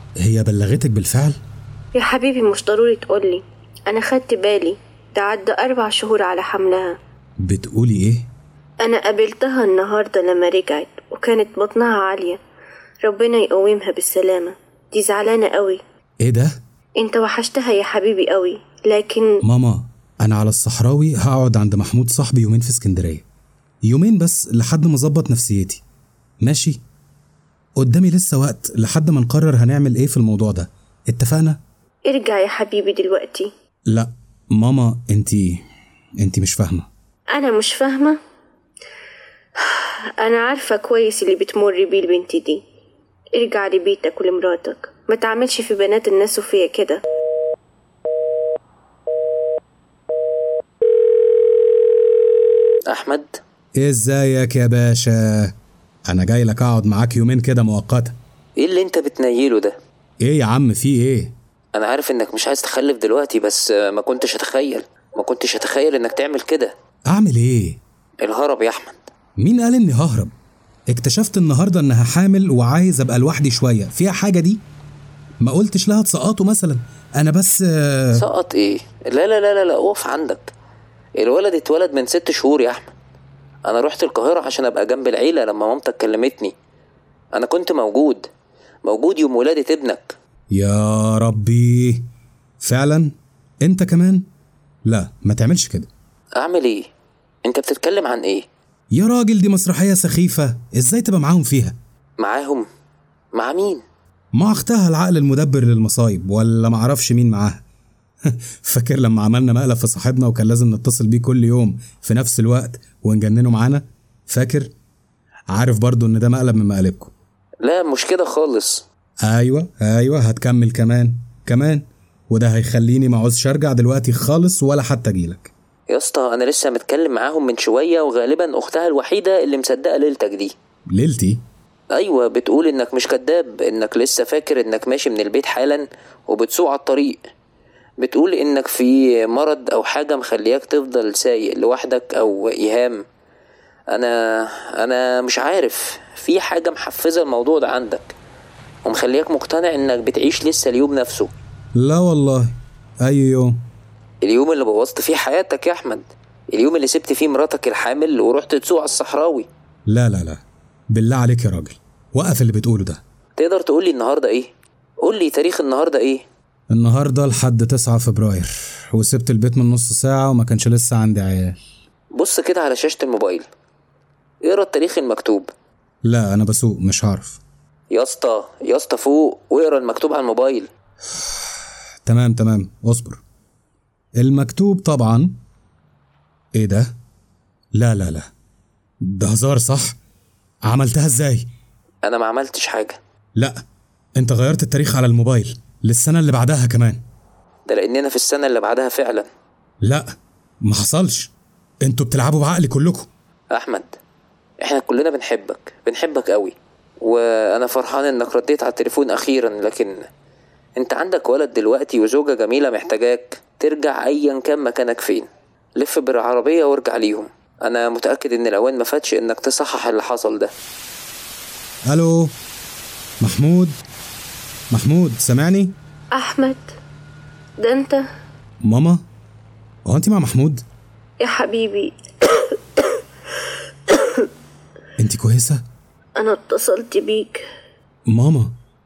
هي بلغتك بالفعل يا حبيبي مش ضروري تقولي أنا خدت بالي ده عدى أربع شهور على حملها بتقولي ايه أنا قابلتها النهاردة لما رجعت وكانت بطنها عالية ربنا يقومها بالسلامة دي زعلانة قوي ايه ده أنت وحشتها يا حبيبي قوي لكن ماما انا على الصحراوي هقعد عند محمود صاحبي يومين في اسكندرية يومين بس لحد ما اظبط نفسيتي ماشي قدامي لسه وقت لحد ما نقرر هنعمل ايه في الموضوع ده اتفقنا ارجع يا حبيبي دلوقتي لا ماما انتي انتي مش فاهمه أنا مش فاهمة أنا عارفة كويس اللي بتمر بيه البنت دي ارجع لبيتك ولمراتك ما تعملش في بنات الناس وفيا كده أحمد ازيك يا باشا انا جاي لك اقعد معاك يومين كده مؤقتا إيه اللي أنت بتنيله ده؟ ايه يا عم في ايه أنا عارف إنك مش عايز تخلف دلوقتي بس آه، ما كنتش أتخيل ما كنتش أتخيل إنك تعمل كده اعمل ايه الهرب يا أحمد مين قال اني ههرب اكتشفت النهارده انها حامل وعايز ابقى لوحدي شويه فيها حاجه دي ما قلتش لها تسقطه مثلا انا بس آه، سقط ايه لا لا لا لا لا اقف عندك الولد اتولد من ست شهور يا احمد انا رحت القاهره عشان ابقى جنب العيله لما مامتك كلمتني انا كنت موجود موجود يوم ولاده ابنك يا ربي فعلا انت كمان لا ما تعملش كده اعمل ايه انت بتتكلم عن ايه يا راجل دي مسرحيه سخيفه ازاي تبقى معاهم فيها معاهم مع مين مع اختها العقل المدبر للمصايب ولا معرفش مين معاها فاكر لما عملنا مقلب في صاحبنا وكان لازم نتصل بيه كل يوم في نفس الوقت ونجننه معانا فاكر عارف برضو ان ده مقلب من مقالبكم لا مش كده خالص ايوه ايوه هتكمل كمان كمان وده هيخليني ما عاوزش ارجع دلوقتي خالص ولا حتى اجيلك يا اسطى انا لسه متكلم معاهم من شويه وغالبا اختها الوحيده اللي مصدقه ليلتك دي ليلتي ايوه بتقول انك مش كداب انك لسه فاكر انك ماشي من البيت حالا وبتسوق على الطريق بتقول انك في مرض او حاجه مخلياك تفضل سايق لوحدك او ايهام انا انا مش عارف في حاجه محفزه الموضوع ده عندك ومخلياك مقتنع انك بتعيش لسه اليوم نفسه لا والله أيوة. اي يوم اليوم اللي بوظت فيه حياتك يا احمد اليوم اللي سبت فيه مراتك الحامل ورحت تسوق على الصحراوي لا لا لا بالله عليك يا راجل وقف اللي بتقوله ده تقدر تقولي النهارده ايه قولي تاريخ النهارده ايه النهارده لحد 9 فبراير وسبت البيت من نص ساعة وما كانش لسه عندي عيال بص كده على شاشة الموبايل اقرا التاريخ المكتوب لا أنا بسوق مش هعرف يا اسطى يا اسطى فوق واقرا المكتوب على الموبايل تمام تمام اصبر المكتوب طبعا ايه ده؟ لا لا لا ده هزار صح؟ عملتها ازاي؟ انا ما عملتش حاجه لا انت غيرت التاريخ على الموبايل للسنة اللي بعدها كمان ده لاننا في السنه اللي بعدها فعلا لا ما حصلش انتوا بتلعبوا بعقلي كلكم احمد احنا كلنا بنحبك بنحبك قوي وانا فرحان انك رديت على التليفون اخيرا لكن انت عندك ولد دلوقتي وزوجه جميله محتاجاك ترجع ايا كان مكانك فين لف بالعربيه وارجع ليهم انا متاكد ان الاوان ما فاتش انك تصحح اللي حصل ده الو محمود محمود سامعني؟ أحمد ده أنت ماما هو انت مع محمود؟ يا حبيبي انت كويسة؟ أنا اتصلت بيك ماما